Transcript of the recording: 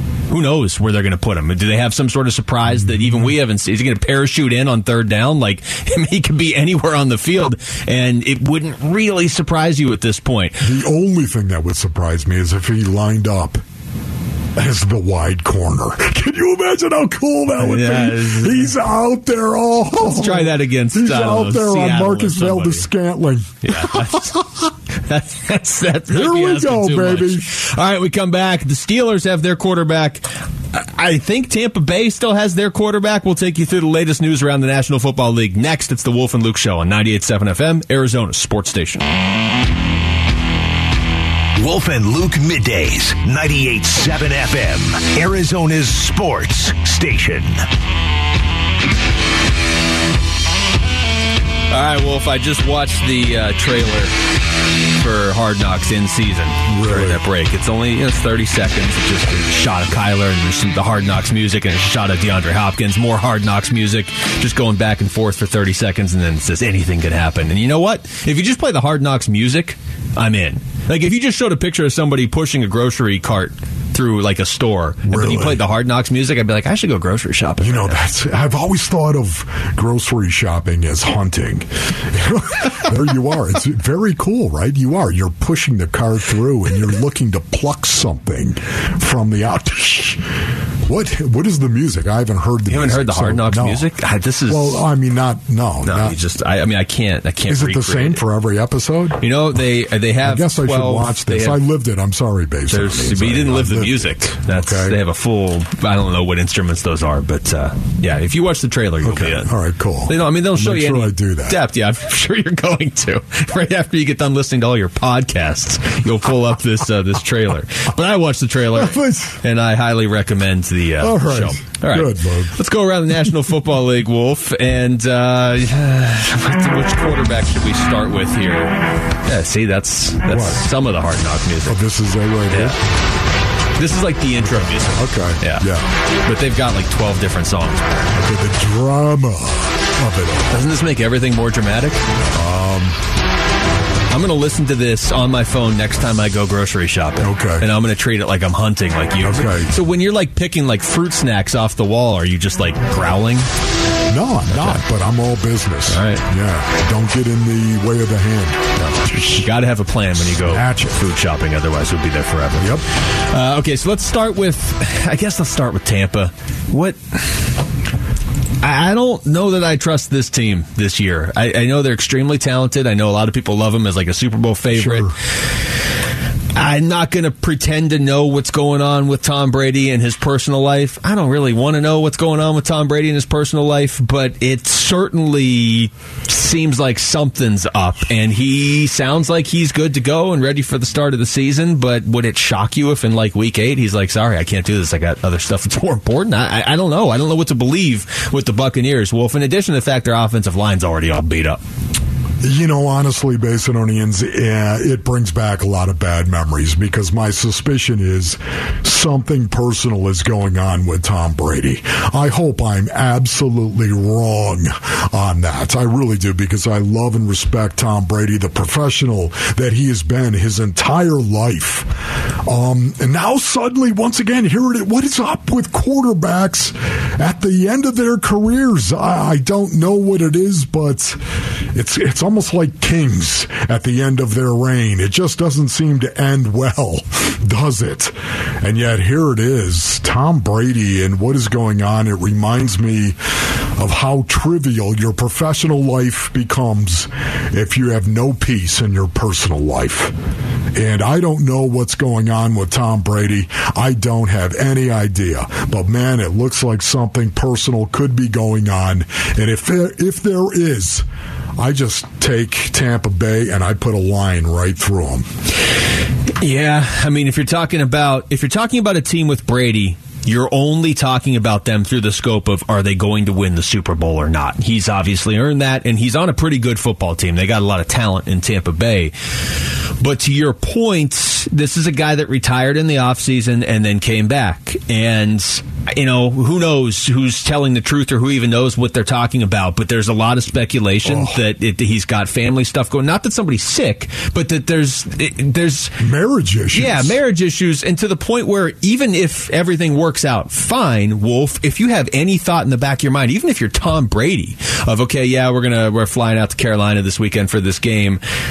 who knows where they're going to put him? Do they have some sort of surprise that even we haven't seen? Is he going to parachute in on third down? Like, he could be anywhere on the field, and it wouldn't really surprise you at this point. The only thing that would surprise me is if he lined up as the wide corner. Can you imagine how cool that would Yeah, be? He's out there. all. Let's try that against, He's don't out there on Seattle or Marquez Valdes Scantling. Yeah, that's, that's, that's Here might be we go, baby. much. All right, we come back. The Steelers have their quarterback. I think Tampa Bay still has their quarterback. We'll take you through the latest news around the National Football League. Next, it's the Wolf and Luke Show on 98.7 FM, Arizona Sports Station. Wolf and Luke middays, 98.7 FM, Arizona's sports station. All right, Wolf, I just watched the uh, trailer for Hard Knocks in season during that break. It's only you know, it's 30 seconds. It's just a shot of Kyler and there's the Hard Knocks music and a shot of DeAndre Hopkins, more Hard Knocks music, just going back and forth for 30 seconds, and then it says anything could happen. And you know what? If you just play the Hard Knocks music, I'm in. Like if you just showed a picture of somebody pushing a grocery cart through like a store, and then you played the Hard Knocks music, I'd be like, I should go grocery shopping. You know, right that's I've always thought of grocery shopping as hunting. there you are. It's very cool, right? You are. You're pushing the car through and you're looking to pluck something from the out. what what is the music? I haven't heard the You haven't music, heard the Hard so Knocks no. music? Ah, this is Well, I mean not no, no. not- just I, I mean I can't I can't. is it the same for every episode? You know they they have. I guess I should watch this. have- I lived it. I'm sorry, but you didn't live the music. That's Okay. they have a full. I don't know what instruments those are, but uh, yeah, if you watch the trailer, you'll Okay. be in. All right, cool. They don't, I mean, they'll I'll show you sure I do that. depth. Yeah, I'm sure you're going to. Right after you get done listening to all your podcasts, you'll pull up this uh, this trailer. But I watched the trailer, and I highly recommend the, uh, All the show. All right, Good, bud. let's go around the National Football League, Wolf, and uh, which quarterback should we start with here? Yeah, see, that's that's What? some of the hard knock music. Oh, this is right here. This is like the intro music. Okay. Yeah. Yeah. But they've got like 12 different songs. Okay, the drama of it all. Doesn't this make everything more dramatic? Um, I'm going to listen to this on my phone next time I go grocery shopping. Okay. And I'm going to treat it like I'm hunting, like you. Okay. So when you're like picking like fruit snacks off the wall, are you just like growling? No, I'm not, but I'm all business. All right. Yeah. Don't get in the way of the hand. You got to have a plan when you go Snatch food shopping, otherwise we'll be there forever. Yep. Uh, okay, so let's start with. I guess let's start with Tampa. What? I don't know that I trust this team this year. I, I, know they're extremely talented. I know a lot of people love them as like a Super Bowl favorite. Sure. I'm not going to pretend to know what's going on with Tom Brady and his personal life. I don't really want to know what's going on with Tom Brady and his personal life, but it certainly seems like something's up. And he sounds like he's good to go and ready for the start of the season. But would it shock you if in like week eight he's like, sorry, I can't do this. I got other stuff that's more important? I, I don't know. I don't know what to believe with the Buccaneers. Wolf, in addition to the fact their offensive line's already all beat up. You know, honestly, Basinonians, uh, it brings back a lot of bad memories because my suspicion is something personal is going on with Tom Brady. I hope I'm absolutely wrong on that. I really do because I love and respect Tom Brady, the professional that he has been his entire life. Um, and now suddenly, once again, here it is. What is up with quarterbacks at the end of their careers? I, I don't know what it is, but it's it's almost like kings at the end of their reign. It just doesn't seem to end well, does it? And yet here it is, Tom Brady and what is going on. It reminds me of how trivial your professional life becomes if you have no peace in your personal life. And I don't know what's going on with Tom Brady. I don't have any idea. But man, it looks like something personal could be going on. And if there, if there is, I just take Tampa Bay and I put a line right through them. Yeah, I mean, if you're talking about if you're talking about a team with Brady, you're only talking about them through the scope of are they going to win the Super Bowl or not. He's obviously earned that, and he's on a pretty good football team. They got a lot of talent in Tampa Bay. But to your point, this is a guy that retired in the offseason and then came back. And, you know, who knows who's telling the truth or who even knows what they're talking about. But there's a lot of speculation oh. that it, he's got family stuff going. Not that somebody's sick, but that there's, it, there's marriage issues. Yeah, marriage issues. And to the point where even if everything works out fine, Wolf, if you have any thought in the back of your mind, even if you're Tom Brady of, okay, yeah, we're to, we're flying out to Carolina this weekend for this game